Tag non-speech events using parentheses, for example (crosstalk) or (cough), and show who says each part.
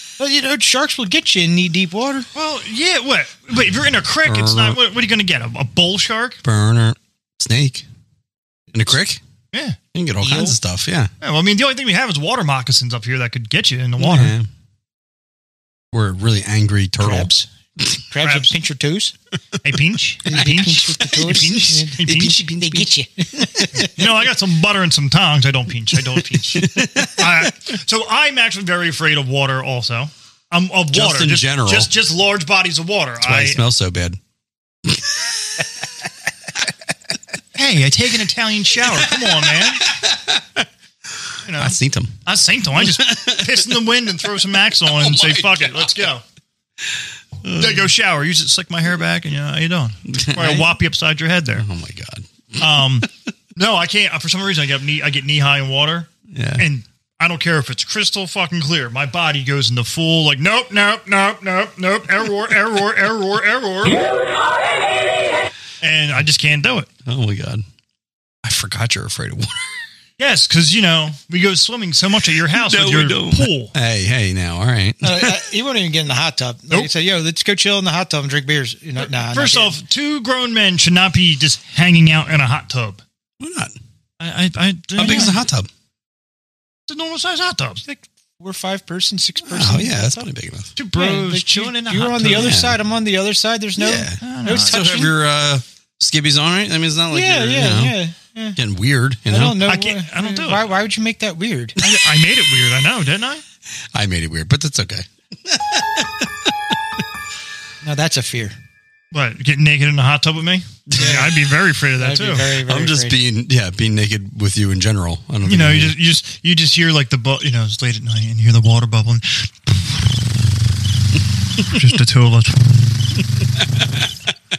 Speaker 1: Well, you know, sharks will get you in knee deep water.
Speaker 2: well, yeah. What? But if you're in a creek, it's not. What, what are you going to get? A, a bull shark?
Speaker 3: Burner snake in a crick.
Speaker 2: Yeah.
Speaker 3: You can get all
Speaker 1: Eel?
Speaker 3: kinds of stuff. Yeah.
Speaker 2: Yeah, well, I mean, the only thing we have is water moccasins up here that could get you in the water.
Speaker 3: Yeah. We're a really angry turtle.
Speaker 1: Crabs. Crabs,
Speaker 2: Crabs.
Speaker 1: will pinch your toes.
Speaker 2: Hey,
Speaker 3: (laughs)
Speaker 2: pinch. Hey,
Speaker 1: pinch
Speaker 2: pinch. (laughs)
Speaker 1: with the
Speaker 2: Hey,
Speaker 1: toes.
Speaker 2: pinch. Hey, pinch.
Speaker 1: They get you.
Speaker 2: You know, I got some butter and some tongs. I don't pinch. I don't
Speaker 3: (laughs)
Speaker 2: pinch. I- so I'm actually very afraid of water. Also, I'm of
Speaker 3: Just
Speaker 2: water
Speaker 3: in general.
Speaker 2: Just just large bodies of water.
Speaker 3: That's why
Speaker 2: I-
Speaker 3: it smells so bad.
Speaker 2: hey, I take an Italian shower. Come on, man.
Speaker 3: (laughs)
Speaker 2: You know,
Speaker 3: I seen them.
Speaker 2: I saint them. I
Speaker 3: (laughs)
Speaker 2: just piss in the wind and throw some Axe
Speaker 3: Oh
Speaker 2: on and say, "Fuck it, let's go." There you go shower. Use it, slick my hair back, and you know, how you doing? Or I whop you upside your head there.
Speaker 3: Oh my god.
Speaker 2: Um, no, I can't. For some reason, I get knee, I get knee high in water,
Speaker 3: Yeah.
Speaker 2: and I don't care if it's crystal fucking clear. My body goes into full like, nope, nope, nope, nope, nope, error, error, error, error, and I just can't do it.
Speaker 3: Oh my god. I forgot you're afraid of water.
Speaker 2: Yes, because you know we go swimming so much at your house
Speaker 3: No,
Speaker 2: with
Speaker 3: we
Speaker 2: your
Speaker 3: don't.
Speaker 2: pool.
Speaker 3: Hey, hey, now, all right.
Speaker 1: No, uh, you won't even get in the hot tub. Like
Speaker 2: Nope.
Speaker 1: you say, yo, let's go chill in the hot tub and drink beers. You know, nah,
Speaker 2: First
Speaker 1: not
Speaker 2: off, two grown men should not be just hanging out in a hot tub.
Speaker 3: Why not?
Speaker 2: I, I, I
Speaker 3: How big is the hot tub?
Speaker 2: It's a normal size hot tub.
Speaker 1: getting- like we're five person, six person.
Speaker 3: Oh yeah, that's probably big enough.
Speaker 2: Two
Speaker 1: Yeah,
Speaker 2: bros
Speaker 1: like,
Speaker 2: chilling
Speaker 1: you,
Speaker 2: in the
Speaker 1: You're
Speaker 2: hot
Speaker 1: on
Speaker 2: tub.
Speaker 1: the other
Speaker 3: Yeah.
Speaker 1: side. I'm on the other side. There's no.
Speaker 3: yeah.
Speaker 2: I don't
Speaker 1: No
Speaker 2: know.
Speaker 3: Still have
Speaker 1: touching.
Speaker 3: your uh, skibbies on, right? That means it's not like
Speaker 1: yeah,
Speaker 3: you're,
Speaker 1: yeah,
Speaker 3: you know,
Speaker 1: yeah, yeah.
Speaker 3: getting weird. You know,
Speaker 1: I don't know.
Speaker 2: I can't-
Speaker 1: why-
Speaker 2: I don't do it.
Speaker 1: why, Why would you make that weird?
Speaker 2: I, I made it weird. I know, didn't I?
Speaker 3: I made it weird, but that's okay.
Speaker 1: No, that's a fear.
Speaker 2: What? Getting naked in the hot tub with me? Yeah, I'd be very afraid of (laughs) that
Speaker 1: That'd be
Speaker 2: too.
Speaker 1: very, very
Speaker 3: I'm just
Speaker 1: afraid.
Speaker 3: being, yeah, being naked with you in general. I don't
Speaker 2: you
Speaker 3: think
Speaker 2: know,
Speaker 3: I
Speaker 2: you
Speaker 3: need-
Speaker 2: just, you just you just hear like the bu- you know it's late at night and you hear the water bubbling. (laughs) just the two of us. (laughs)